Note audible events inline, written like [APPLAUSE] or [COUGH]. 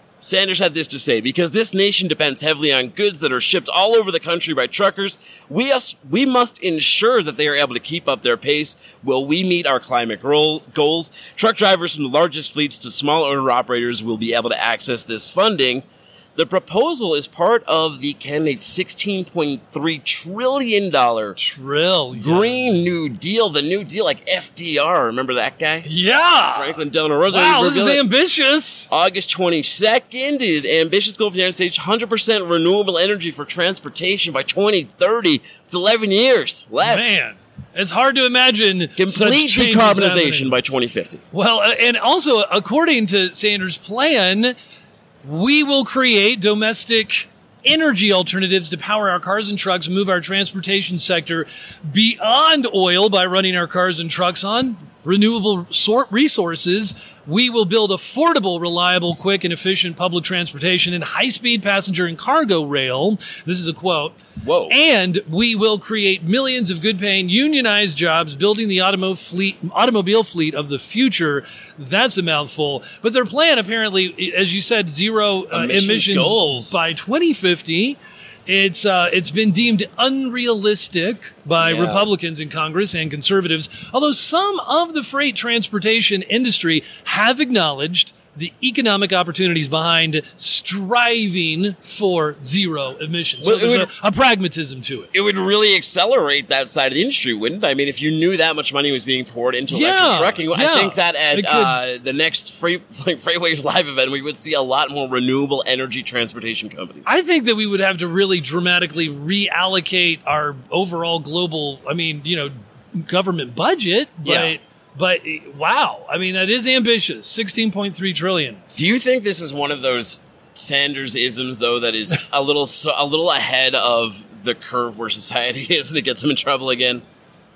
Sanders had this to say: because this nation depends heavily on goods that are shipped all over the country by truckers, we us we must ensure that they are able to keep up their pace. Will we meet our climate goal, goals? Truck drivers from the largest fleets to small owner operators will be able to access this funding. The proposal is part of the candidate's $16.3 trillion dollar Trill. Green New Deal, the New Deal, like FDR. Remember that guy? Yeah. Franklin Delano Roosevelt. Wow, this is revealed it. ambitious. August 22nd is ambitious goal for the United States 100% renewable energy for transportation by 2030. It's 11 years less. Man, it's hard to imagine Complete such changes happening. decarbonization by 2050. Well, uh, and also according to Sanders' plan, we will create domestic energy alternatives to power our cars and trucks, move our transportation sector beyond oil by running our cars and trucks on renewable sor- resources. We will build affordable, reliable, quick, and efficient public transportation and high-speed passenger and cargo rail. This is a quote. Whoa. And we will create millions of good paying unionized jobs, building the automo fleet, automobile fleet of the future. That's a mouthful. But their plan, apparently, as you said, zero uh, Emissions emissions goals. by 2050. It's uh, it's been deemed unrealistic by Yeah. Republicans in Congress and conservatives, although some of the freight transportation industry have acknowledged the economic opportunities behind striving for zero emissions. So Well, it there's would- a, a pragmatism to it. It would really accelerate that side of the industry, wouldn't it? I mean, if you knew that much money was being poured into Yeah, electric trucking, yeah. I think that It at could- uh, the next freight, [LAUGHS] like Freightways Live event, we would see a lot more renewable energy transportation companies. I think that we would have to really dramatically reallocate our overall global, I mean, you know, government budget, but Yeah. but eh, wow, I mean that is ambitious. 16.3 trillion. Do you think this is one of those Sanders isms, though, that is a little so, a little ahead of the curve where society [LAUGHS] is, and it gets them in trouble again?